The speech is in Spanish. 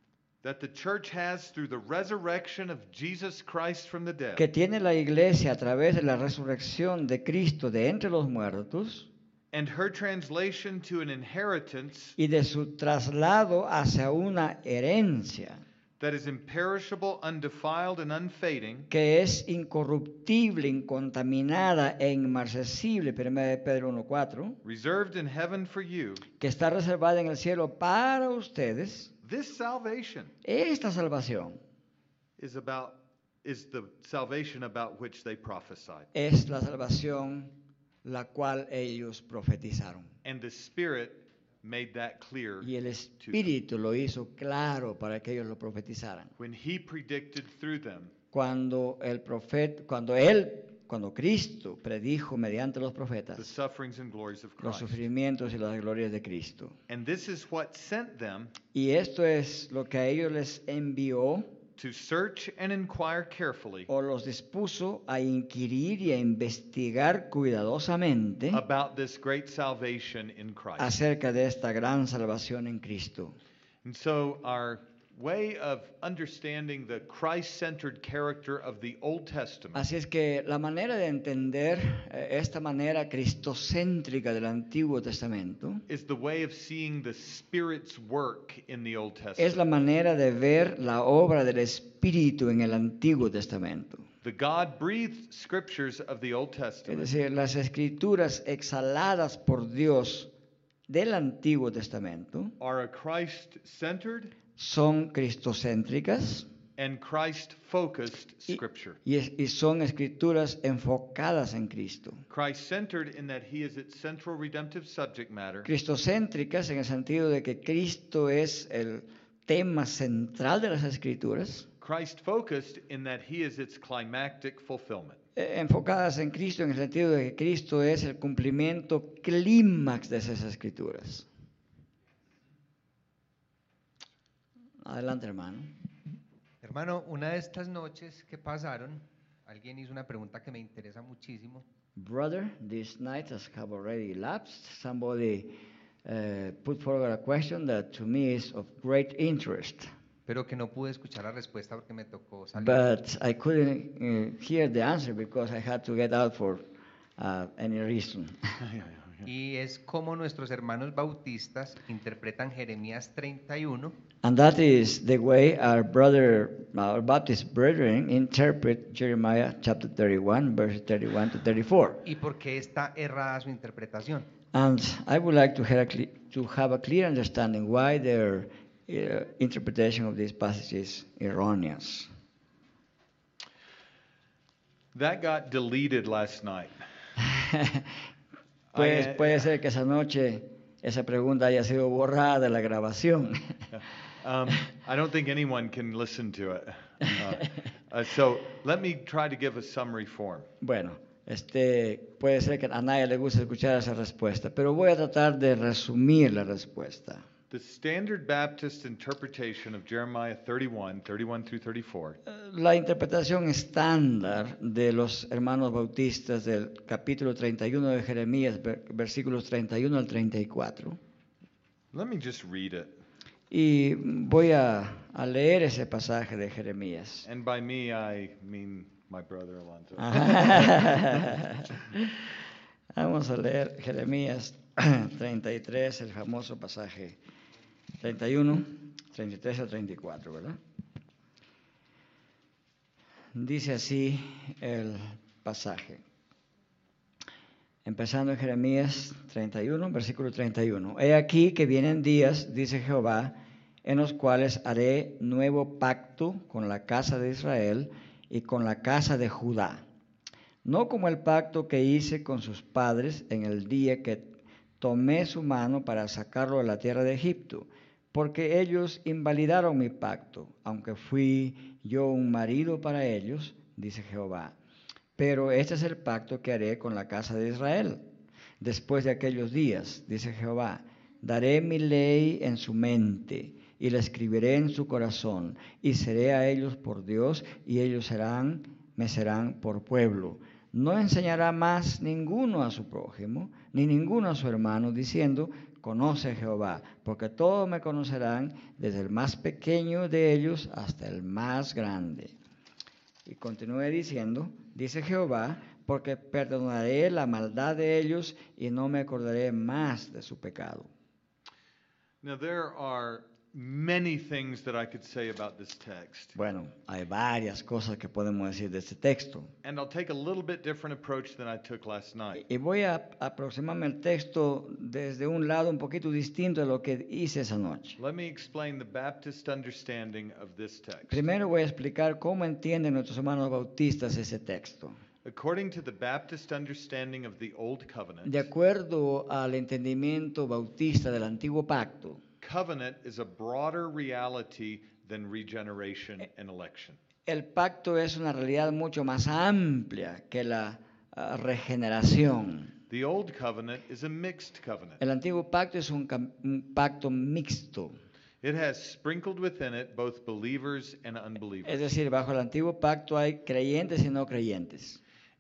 that the church has through the resurrection of Jesus Christ from the dead que tiene la iglesia a través de la resurrección de Cristo de entre los muertos and her translation to an inheritance y de su traslado hacia una herencia that is imperishable, undefiled, and unfading, que es incorruptible, incontaminada e inmarcesible, 1 de Pedro 1.4, reserved in heaven for you. que está reservada en el cielo para ustedes, This salvation esta salvación is about is the salvation about which they prophesied. es la salvación la cual ellos profetizaron. And the Spirit made that clear Y el to them. Espíritu lo hizo claro para que ellos lo profetizaran. When he predicted through them, Cuando el profeta, cuando él, cuando Cristo predijo mediante los the profetas sufferings and glories of los Christ. sufrimientos y las glorias de Cristo. And this is what sent them Y esto es lo que a ellos les envió to search and inquire carefully o los dispuso a inquirir y a investigar cuidadosamente about this great salvation in Christ. acerca de esta gran salvación en Cristo. And so our way of understanding the Christ-centered character of the Old Testament Así es que la manera de entender eh, esta manera cristocéntrica del Antiguo Testamento is the way of seeing the Spirit's work in the Old es la Testament. manera de ver la obra del Espíritu en el Antiguo Testamento. The God-breathed scriptures of the Old Es Testament decir, las escrituras exhaladas por Dios del Antiguo Testamento are a Christ-centered son cristocéntricas and Christ-focused y, scripture. y es- y son escrituras enfocadas en Cristo. Christ-centered in that he is its central redemptive subject matter. Cristocéntricas en el sentido de que Cristo es el tema central de las escrituras, Christ focused in that he is its climactic fulfillment. eh, enfocadas en Cristo en el sentido de que Cristo es el cumplimiento clímax de esas escrituras. Adelante, hermano. Hermano, una de estas noches que pasaron, alguien hizo una pregunta que me interesa muchísimo. Brother, these nights have already elapsed. Somebody uh, put forward a question that to me is of great interest, pero que no pude escuchar la respuesta porque me tocó salir. but I couldn't uh, hear the answer because I had to get out for uh, any reason. y es cómo nuestros hermanos bautistas interpretan Jeremías 31 and that is the way our brother, our Baptist brethren, interpret Jeremiah chapter 31, verse 31 to 34. y por qué está errada su interpretación. And I would like to have a, cle- to have a clear understanding why their uh, interpretation of these passages is erroneous. That got deleted last night. Pues, Oye, puede ser que esa noche esa pregunta haya sido borrada de la grabación. Um, I don't think anyone can listen to it. Uh, uh, so let me try to give a summary form. bueno, este, puede ser que a nadie le guste escuchar esa respuesta, pero voy a tratar de resumir la respuesta. The Standard Baptist interpretation of Jeremiah 31, 31 through 34, Eh, La interpretación estándar de los hermanos bautistas del capítulo 31 de Jeremías, ver- versículos 31 al 34. let me just read it. Y voy a, a leer ese pasaje de Jeremías. And by me, I mean my brother Alonzo. Ajá. Vamos a leer Jeremías 33, el famoso pasaje 31, 33 al 34, ¿verdad? Dice así el pasaje. Empezando en Jeremías 31, versículo 31. He aquí que vienen días, dice Jehová, en los cuales haré nuevo pacto con la casa de Israel y con la casa de Judá. No como el pacto que hice con sus padres en el día que tomé su mano para sacarlo de la tierra de Egipto, porque ellos invalidaron mi pacto, aunque fui yo un marido para ellos, dice Jehová. Pero este es el pacto que haré con la casa de Israel. Después de aquellos días, dice Jehová, daré mi ley en su mente y la escribiré en su corazón y seré a ellos por Dios y ellos serán, me serán por pueblo. No enseñará más ninguno a su prójimo ni ninguno a su hermano diciendo, conoce Jehová, porque todos me conocerán desde el más pequeño de ellos hasta el más grande. Y continúe diciendo, dice Jehová, porque perdonaré la maldad de ellos y no me acordaré más de su pecado. Now, there are many things that I could say about this text. Bueno, hay varias cosas que podemos decir de este texto. And I'll take a little bit different approach than I took last night. Y voy a aproximarme al texto desde un lado un poquito distinto de lo que hice esa noche. Let me explain the Baptist understanding of this text. Primero voy a explicar cómo entienden nuestros hermanos bautistas ese texto. According to the Baptist understanding of the Old Covenant, De acuerdo al entendimiento bautista del antiguo pacto, covenant is a broader reality than regeneration and election. el pacto es una realidad mucho más amplia que la ah, regeneración. The Old Covenant is a mixed covenant. El antiguo pacto es un, cam- un pacto mixto, It has sprinkled within it both believers and unbelievers. es decir, bajo el antiguo pacto hay creyentes y no creyentes.